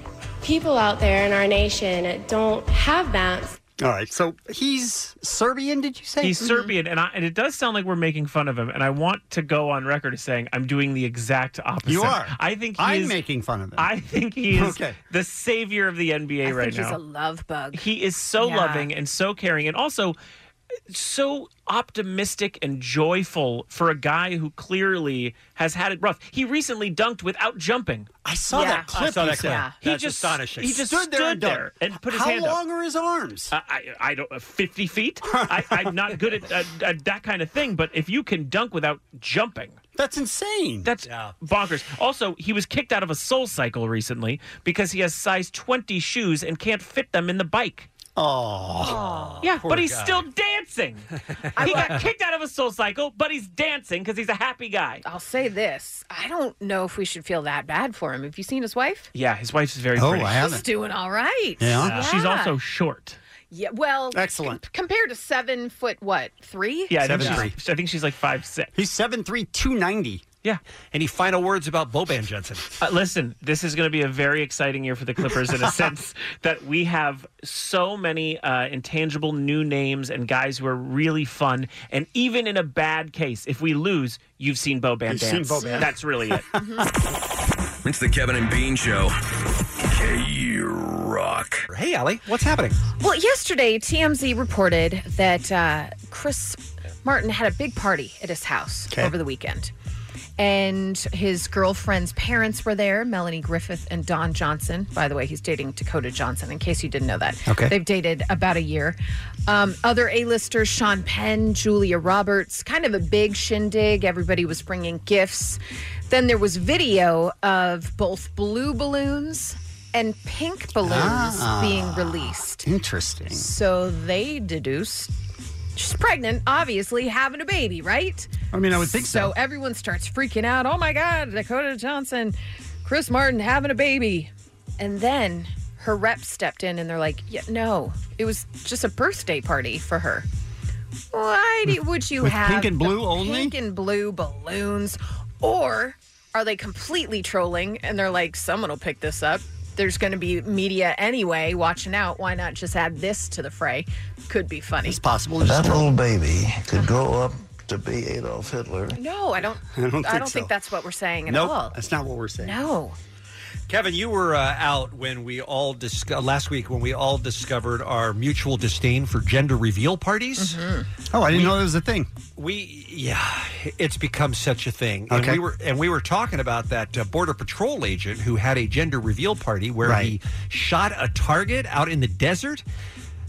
people out there in our nation don't have maps. All right. So he's Serbian, did you say? Mm-hmm. He's Serbian, and, I, and it does sound like we're making fun of him. And I want to go on record as saying I'm doing the exact opposite. You are. I think he I'm is, making fun of him. I think he is Okay. the savior of the NBA I right think now. he's a love bug. He is so Yeah. loving and so caring and also so optimistic and joyful for a guy who clearly has had it rough. He recently dunked without jumping. I saw that clip. I saw that clip. Yeah. He That's just astonishing. He just Stood stood there there, and and, dunked. put his How hand long are his arms? I, I, I don't. uh, Fifty feet. I, I'm not good at, at, at that kind of thing. But if you can dunk without jumping, that's insane. That's bonkers. Also, he was kicked out of a Soul Cycle recently because he has size 20 shoes and can't fit them in the bike. Oh. Yeah, poor but he's guy. still dancing. he got kicked out of a soul cycle, but he's dancing because he's a happy guy. I'll say this. I don't know if we should feel that bad for him. Have you seen his wife? Yeah, his wife's very Oh, pretty. I She's doing all right. She's also short. Yeah, well, Excellent. compared to seven foot, what, three? Yeah, I think, Seven she's, I think she's like five six. He's seven three two ninety. Yeah. Any final words about Boban Jensen? Uh, listen, this is going to be a very exciting year for the Clippers in a sense that we have so many uh, intangible new names and guys who are really fun. And even in a bad case, if we lose, you've seen Boban You've seen dance. Boban. That's really it. It's the Kevin and Bean Show. K Rock. Hey, Allie, what's happening? Well, yesterday, TMZ reported that uh, Chris Martin had a big party at his house over the weekend. And his girlfriend's parents were there, Melanie Griffith and Don Johnson. By the way, he's dating Dakota Johnson, in case you didn't know that. Okay. They've dated about a year. Um, other A-listers, Sean Penn, Julia Roberts, kind of a big shindig. Everybody was bringing gifts. Then there was video of both blue balloons and pink balloons Ah. being released. Interesting. So they deduce she's pregnant, obviously having a baby, right? I mean, I would think so. So everyone starts freaking out. Oh my God, Dakota Johnson, Chris Martin having a baby. And then her rep stepped in and they're like, yeah, no, it was just a birthday party for her. Why do, would you With have pink and the blue only? Pink and blue balloons, or are they completely trolling and they're like, someone will pick this up? There's going to be media anyway watching out. Why not just add this to the fray? Could be funny. It's possible. That little baby could grow up to be Adolf Hitler. No, I don't. I don't think so. that's what we're saying at nope, all. that's not what we're saying. No. Kevin, you were uh, out when we all dis- uh, last week when we all discovered our mutual disdain for gender reveal parties. Oh, I didn't Mm-hmm. We- know that was a thing. We yeah, it's become such a thing. And Okay. we were and we were talking about that uh, border patrol agent who had a gender reveal party where he shot a target out in the desert